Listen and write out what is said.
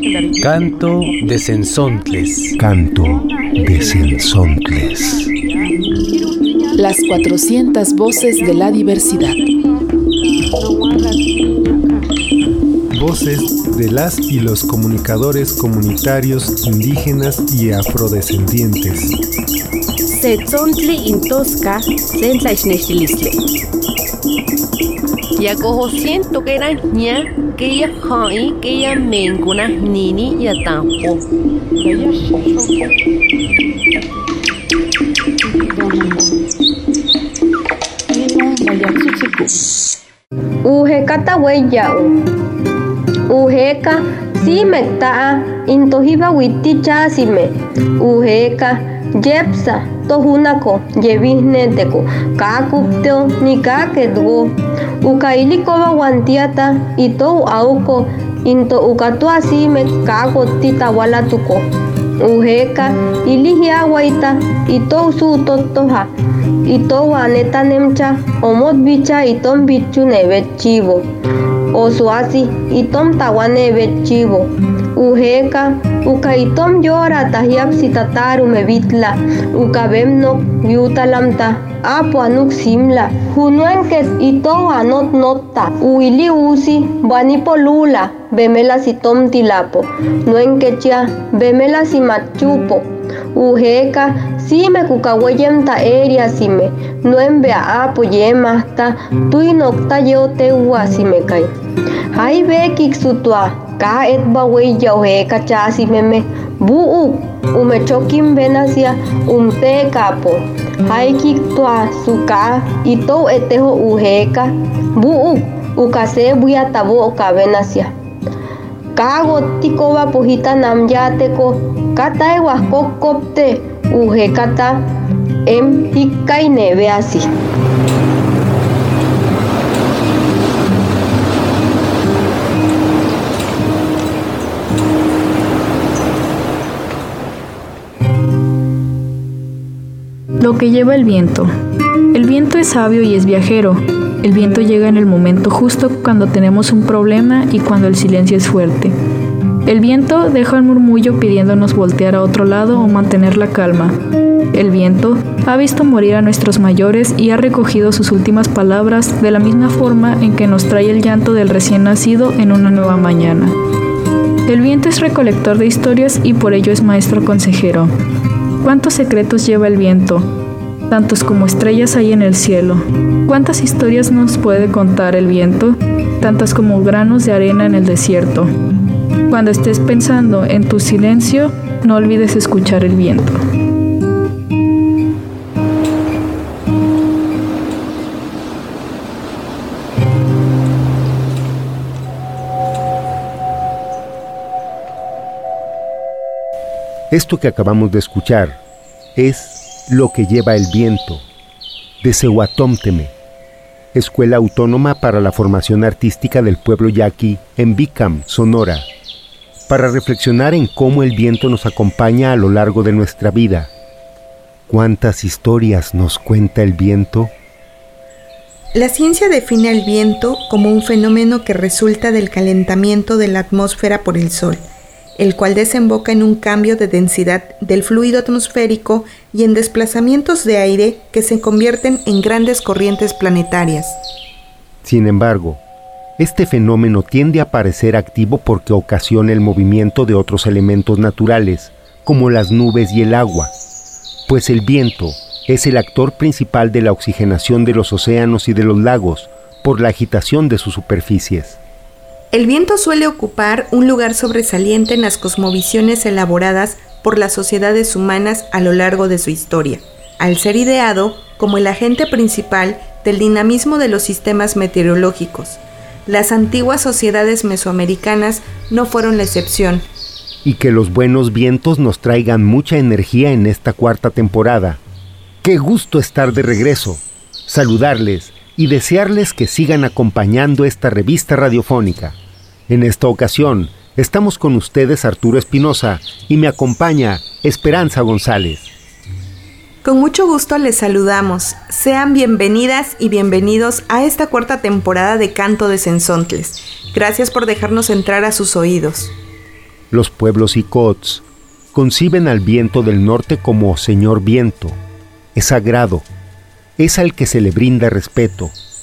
Canto de Sensontles. Canto de Sensontles. Las 400 voces de la diversidad. Voces de las y los comunicadores comunitarios indígenas y afrodescendientes. Setzontli intosca, sentla ixnextilistle. Yakojo siento que era ña, que ya hai, que ya mencuna nini ya tampo. Ujeka tahueyau. Ujeka sime ta'a intojiva witi chasime. Ujeka yepsa tojunako yevisneteko kakupteo. Ukailikova wantiata ito auko into ukatu asime kako titawalatuko. Ujeka ilihiawaita ito usutotoja. Ito waneta nemcha omot bicha itom bichu nevet chivo. Osuasi itom tawa nevet chivo. Ujeka uka itom yora tahiap sitataru mevitla. Uka bemnok yutalamta apo anuk simla. Junuen que ito anot nota. Uili usi banipo lula. Bemela sitom tilapo. Nuen que chia bemela simachupo. Ujeka sime kukaweyem ta eria sime. Nuen bea apo yemasta. Tui nokta yo te ua sime kai. Kiksutua. Ka et bawei ujeka chasi meme. Buu ume chokim benasia umte kapo. Hai kiktua suka ito etejo ujeka. Buu ukase buya tabo okabenasia. Kago tikoba pujita namyateko kata ewaskokopte ujekata em hikai neve Lo que lleva el viento. El viento es sabio y es viajero. El viento llega en el momento justo cuando tenemos un problema y cuando el silencio es fuerte. El viento deja un murmullo pidiéndonos voltear a otro lado o mantener la calma. El viento ha visto morir a nuestros mayores y ha recogido sus últimas palabras de la misma forma en que nos trae el llanto del recién nacido en una nueva mañana. El viento es recolector de historias y por ello es maestro consejero. ¿Cuántos secretos lleva el viento? Tantos como estrellas hay en el cielo. ¿Cuántas historias nos puede contar el viento? Tantas como granos de arena en el desierto. Cuando estés pensando en tu silencio, no olvides escuchar el viento. Esto que acabamos de escuchar es Lo que lleva el viento, de Sehuatómteme, Escuela Autónoma para la Formación Artística del Pueblo Yaqui en Bicam, Sonora, para reflexionar en cómo el viento nos acompaña a lo largo de nuestra vida. ¿Cuántas historias nos cuenta el viento? La ciencia define al viento como un fenómeno que resulta del calentamiento de la atmósfera por el Sol el cual desemboca en un cambio de densidad del fluido atmosférico y en desplazamientos de aire que se convierten en grandes corrientes planetarias. Sin embargo, este fenómeno tiende a parecer activo porque ocasiona el movimiento de otros elementos naturales, como las nubes y el agua, pues el viento es el actor principal de la oxigenación de los océanos y de los lagos por la agitación de sus superficies. El viento suele ocupar un lugar sobresaliente en las cosmovisiones elaboradas por las sociedades humanas a lo largo de su historia, al ser ideado como el agente principal del dinamismo de los sistemas meteorológicos. Las antiguas sociedades mesoamericanas no fueron la excepción. Y que los buenos vientos nos traigan mucha energía en esta cuarta temporada. Qué gusto estar de regreso, saludarles y desearles que sigan acompañando esta revista radiofónica. En esta ocasión, estamos con ustedes Arturo Espinosa y me acompaña Esperanza González. Con mucho gusto les saludamos. Sean bienvenidas y bienvenidos a esta cuarta temporada de Canto de Sensontles. Gracias por dejarnos entrar a sus oídos. Los pueblos Icots conciben al viento del norte como Señor Viento. Es sagrado, es al que se le brinda respeto.